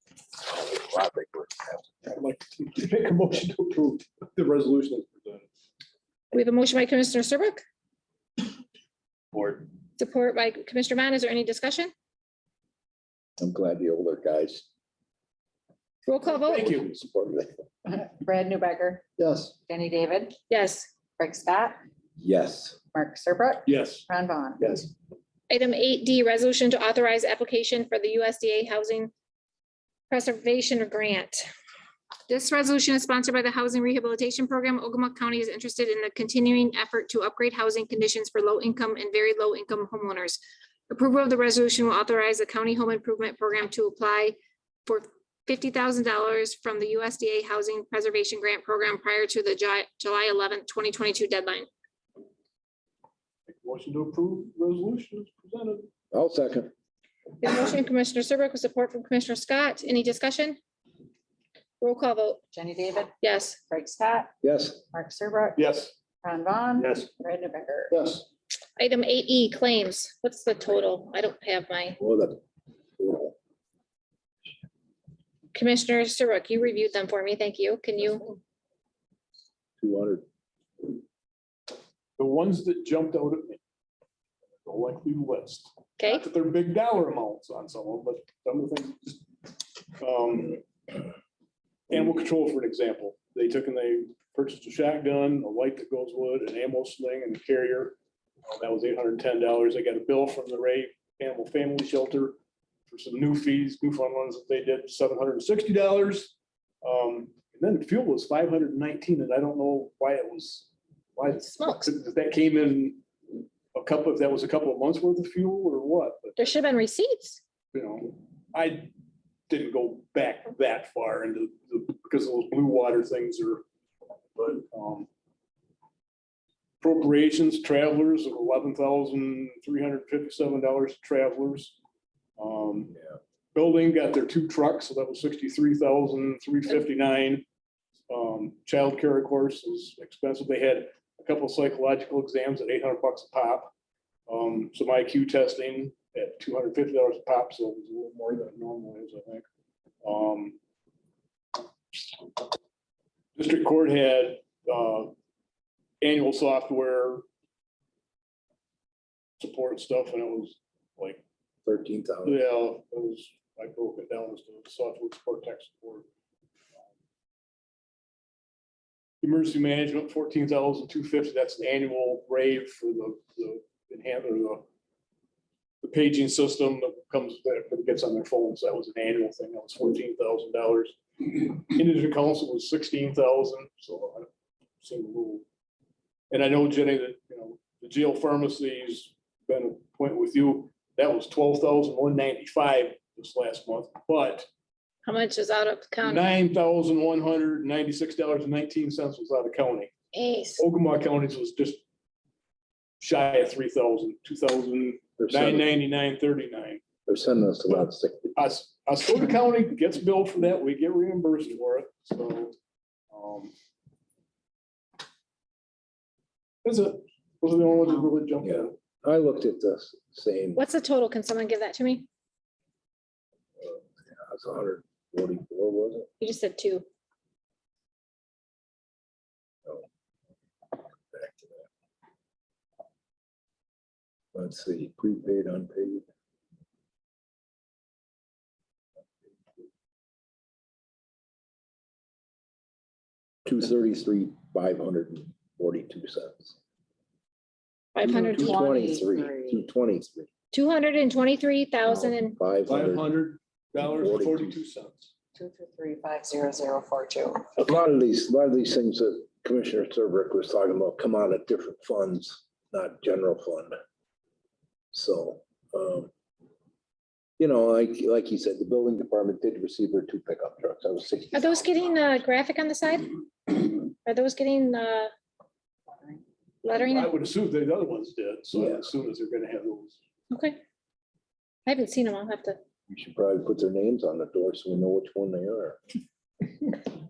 I'd like to make a motion to approve the resolution as presented. We have a motion by Commissioner Serbrook, Board. support by Commissioner Vaughn. Is there any discussion? I'm glad the older guys. Roll call vote. Thank you. supported it. Brad Newbecker, Yes. Jenny David, Yes. Craig Scott, Yes. Mark Serbrook, Yes, Ron Vaughn. Yes. Item eight D, resolution to authorize application for the USDA Housing Preservation Grant. This resolution is sponsored by the Housing Rehabilitation Program. Ogama County is interested in the continuing effort to upgrade housing conditions for low-income and very low-income homeowners. Approval of the resolution will authorize the County Home Improvement Program to apply for fifty thousand dollars from the USDA Housing Preservation Grant Program prior to the Ju- July eleventh, twenty twenty-two deadline. Make a motion to approve resolution as presented. I'll second. The motion Commissioner Serbrook with support from Commissioner Scott. Any discussion? Roll call vote. Jenny David, Yes. Craig Scott, Yes. Mark Serbrook, Yes. Ron Vaughn. Yes. Brad Newbecker. Yes. Item eight E claims. What's the total? I don't have my Well, that. Commissioner Serbrook, you reviewed them for me. Thank you. Can you? Two hundred. The ones that jumped out at me. The lengthy list. Okay, Not that They're big dollar amounts on some of them, but some of the things. just, um, Animal control, for an example, they took and they purchased a shotgun, a light that goes wood, an ammo sling and a carrier. Uh, That was eight hundred and ten dollars. They got a bill from the Ray Animal Family Shelter for some new fees, new fun ones that they did, seven hundred and sixty dollars. Um, And then fuel was five hundred and nineteen, and I don't know why it was, why it's smokes. if That came in a couple, if that was a couple of months worth of fuel or what, but, There should have been receipts. you know, I didn't go back that far into, the- because those blue water things are, but, um, appropriations, travelers, eleven thousand three hundred fifty-seven dollars travelers. Um, Building got their two trucks, so that was sixty-three thousand three fifty-nine. Um, childcare, of course, is expensive. They had a couple psychological exams at eight hundred bucks a pop. Um, some IQ testing at two hundred fifty dollars a pop, so it was a little more than it normally is, I think. Um. District Court had, uh, annual software. Support stuff, and it was like Thirteen thousand. yeah, it was, I broke it down as the software support tech support. Emergency management, fourteen thousand two fifty, that's an annual rave for the, the enhan- or the. The paging system that comes, that gets on their phones, that was an annual thing, that was fourteen thousand dollars. Indigent council was sixteen thousand, so I seem a little. And I know Jenny, that, you know, the jail pharmacy's been a point with you, that was twelve thousand one ninety-five this last month, but How much is out of county? nine thousand one hundred ninety-six dollars and nineteen cents was out of county. Ace. Ogama County's was just shy of three thousand, two thousand They're nine sending- ninety-nine thirty-nine. they're sending us a lot of sick. Us, Ascota County gets billed for that, we get reimbursed for it, so. um, That's it, those are the only ones that really jumped out. I looked at the same, What's the total? Can someone give that to me? uh, it's hundred forty-four, was it? You just said two. Back to that. Let's see, prepaid, unpaid. Two thirty-three, five hundred and forty-two cents. Five hundred, Two twenty-three, two twenty-three, two hundred and twenty-three thousand and five Five hundred. hundred dollars and forty-two 42 cents. Two two three five zero zero four two. A lot of these, a lot of these things that Commissioner Serbrook was talking about come out of different funds, not general fund. So, um, you know, like, like he said, the building department did receive their two pickup trucks. I was sixty. Are those getting a graphic on the side? Are those getting uh lettering? I would assume the other ones did, so Yeah. as soon as they're gonna have those. Okay. I haven't seen them. I'll have to, We should probably put their names on the door so we know which one they are.